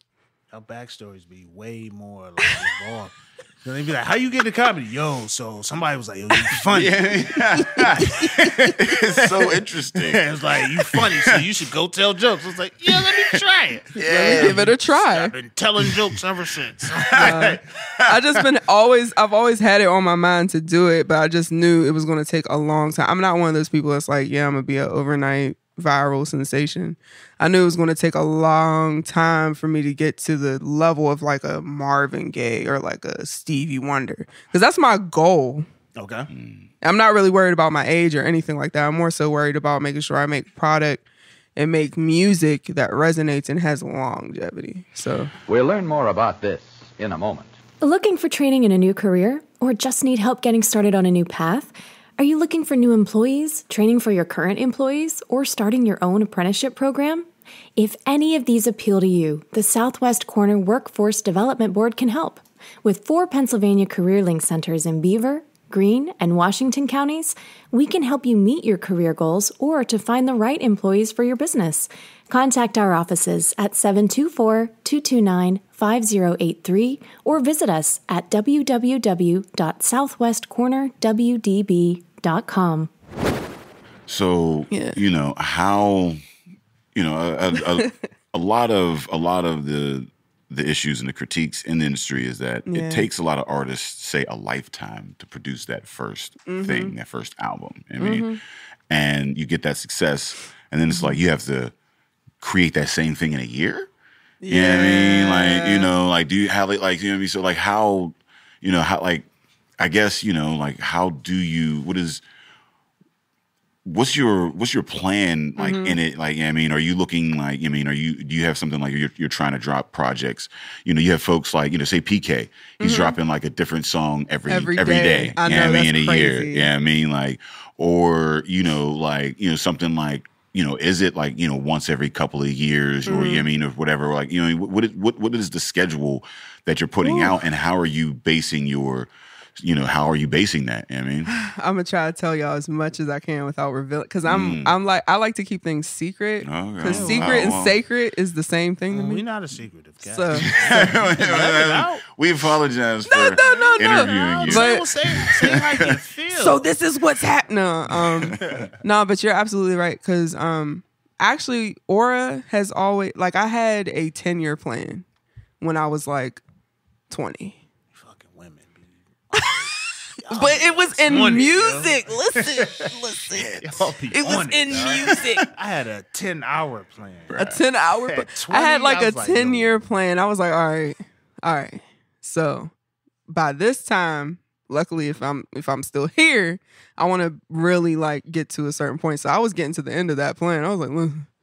Our backstories be way more like involved. Then they'd be like, "How you get into comedy?" Yo, so somebody was like, "Yo, you funny." Yeah, it's so interesting. it's like you funny, so you should go tell jokes. It's like, yeah, let me try it. Let me give it a try. I've been telling jokes ever since. I just been always I've always had it on my mind to do it, but I just knew it was gonna take a long time. I'm not one of those people that's like, yeah, I'm gonna be an overnight viral sensation. I knew it was going to take a long time for me to get to the level of like a Marvin Gaye or like a Stevie Wonder because that's my goal. Okay. Mm. I'm not really worried about my age or anything like that. I'm more so worried about making sure I make product and make music that resonates and has longevity. So We'll learn more about this in a moment. Looking for training in a new career? Or just need help getting started on a new path? Are you looking for new employees, training for your current employees, or starting your own apprenticeship program? If any of these appeal to you, the Southwest Corner Workforce Development Board can help. With four Pennsylvania Career Link centers in Beaver, Greene, and Washington counties, we can help you meet your career goals or to find the right employees for your business. Contact our offices at 724 229 5083 or visit us at www.southwestcornerwdb.com. So Yeah. you know how you know a, a, a, a lot of a lot of the the issues and the critiques in the industry is that Yeah. it takes a lot of artists say a lifetime to produce that 1st Mm-hmm. thing, that first album. I mean, and you get that success, and then it's like you have to create that same thing in a year. You know what I mean? Like, you know, like do you have it like you know what I mean? So like how, you know, how like I guess, you know, like how do you what is what's your what's your plan like Mm-hmm. in it? Like, you know what I mean, are you looking like I mean, are you do you have something like you're you're trying to drop projects? You know, you have folks like, you know, say PK, he's dropping like a different song every Mm-hmm. Every every day. day. I know, I mean, in a year. Yeah, you know what I mean, like or, you know, like, you know, something like you know, is it like you know once every couple of years, or Mm-hmm. I mean, or whatever? Like, you know, what is, what what is the schedule that you're putting out, and how are you basing your, you know, how are you basing that? You know what I mean, I'm gonna try to tell y'all as much as I can without revealing, because I'm Mm. I'm like I like to keep things secret. Okay. Because Wow, secret and wow. sacred is the same thing to me. We're not a secretive guy. So we apologize for no, no, no. interviewing you. But- say, say how you feel. so this is what's happening. Um, no, but you're absolutely right. Because um, actually, Aura has always like I had a ten year plan when I was like twenty. Women. But it was in music. Listen, listen. It was in music. I had a 10 hour plan. a 10 hour plan. I had like I a was like, 10 no. year plan. I was like, all right, all right. So by this time, luckily if I'm if I'm still here, I want to really like get to a certain point. So I was getting to the end of that plan. I was like, "Look,